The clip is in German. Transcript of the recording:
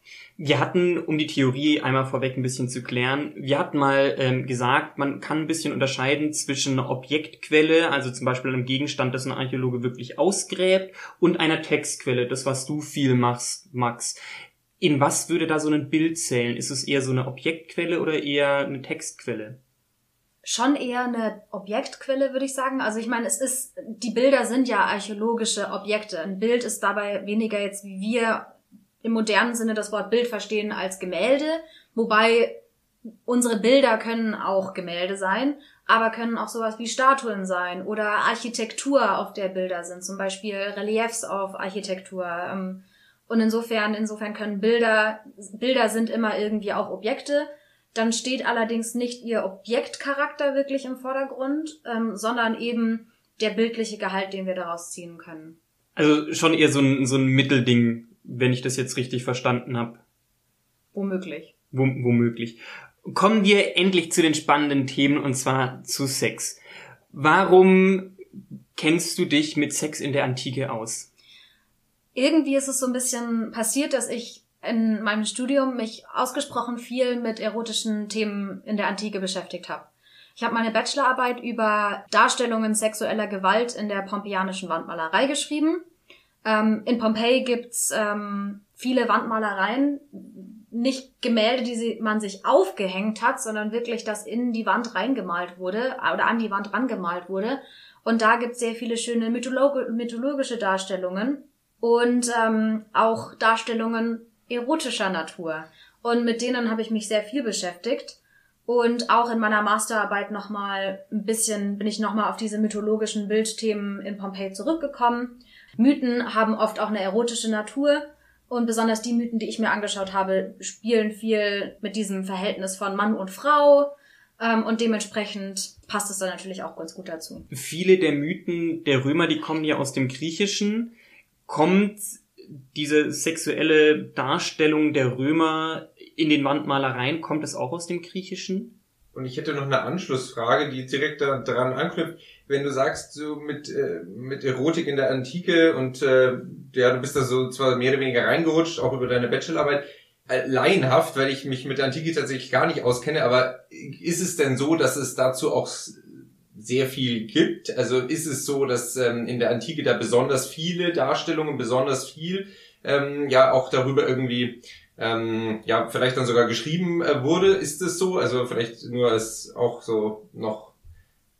Wir hatten, um die Theorie einmal vorweg ein bisschen zu klären, wir hatten mal ähm, gesagt, man kann ein bisschen unterscheiden zwischen einer Objektquelle, also zum Beispiel einem Gegenstand, das ein Archäologe wirklich ausgräbt, und einer Textquelle, das was du viel machst, Max. In was würde da so ein Bild zählen? Ist es eher so eine Objektquelle oder eher eine Textquelle? Schon eher eine Objektquelle, würde ich sagen. Also ich meine, es ist, die Bilder sind ja archäologische Objekte. Ein Bild ist dabei weniger jetzt, wie wir im modernen Sinne das Wort Bild verstehen, als Gemälde. Wobei unsere Bilder können auch Gemälde sein, aber können auch sowas wie Statuen sein oder Architektur, auf der Bilder sind. Zum Beispiel Reliefs auf Architektur. Ähm, und insofern, insofern können Bilder, Bilder sind immer irgendwie auch Objekte. Dann steht allerdings nicht ihr Objektcharakter wirklich im Vordergrund, ähm, sondern eben der bildliche Gehalt, den wir daraus ziehen können. Also schon eher so ein, so ein Mittelding, wenn ich das jetzt richtig verstanden habe. Womöglich. Wo, womöglich. Kommen wir endlich zu den spannenden Themen und zwar zu Sex. Warum kennst du dich mit Sex in der Antike aus? irgendwie ist es so ein bisschen passiert, dass ich in meinem Studium mich ausgesprochen viel mit erotischen Themen in der Antike beschäftigt habe. Ich habe meine Bachelorarbeit über Darstellungen sexueller Gewalt in der pompeianischen Wandmalerei geschrieben. Ähm, in Pompeji gibt's ähm, viele Wandmalereien, nicht Gemälde, die sie, man sich aufgehängt hat, sondern wirklich, dass in die Wand reingemalt wurde oder an die Wand rangemalt wurde. Und da gibt's sehr viele schöne mythologi mythologische Darstellungen und ähm, auch Darstellungen erotischer Natur. Und mit denen habe ich mich sehr viel beschäftigt. Und auch in meiner Masterarbeit nochmal ein bisschen, bin ich nochmal auf diese mythologischen Bildthemen in Pompeji zurückgekommen. Mythen haben oft auch eine erotische Natur. Und besonders die Mythen, die ich mir angeschaut habe, spielen viel mit diesem Verhältnis von Mann und Frau. Ähm, und dementsprechend passt es dann natürlich auch ganz gut dazu. Viele der Mythen der Römer, die kommen ja aus dem Griechischen kommt diese sexuelle Darstellung der Römer in den Wandmalereien, kommt es auch aus dem Griechischen? Und ich hätte noch eine Anschlussfrage, die direkt daran anknüpft. Wenn du sagst, so mit, äh, mit Erotik in der Antike und äh, ja, du bist da so zwar mehr oder weniger reingerutscht, auch über deine Bachelorarbeit, äh, laienhaft, weil ich mich mit der Antike tatsächlich gar nicht auskenne, aber ist es denn so, dass es dazu auch sehr viel gibt? Also ist es so, dass ähm, in der Antike da besonders viele Darstellungen, besonders viel ähm, ja auch darüber irgendwie ähm, ja vielleicht dann sogar geschrieben äh, wurde? Ist es so? Also vielleicht nur als auch so noch.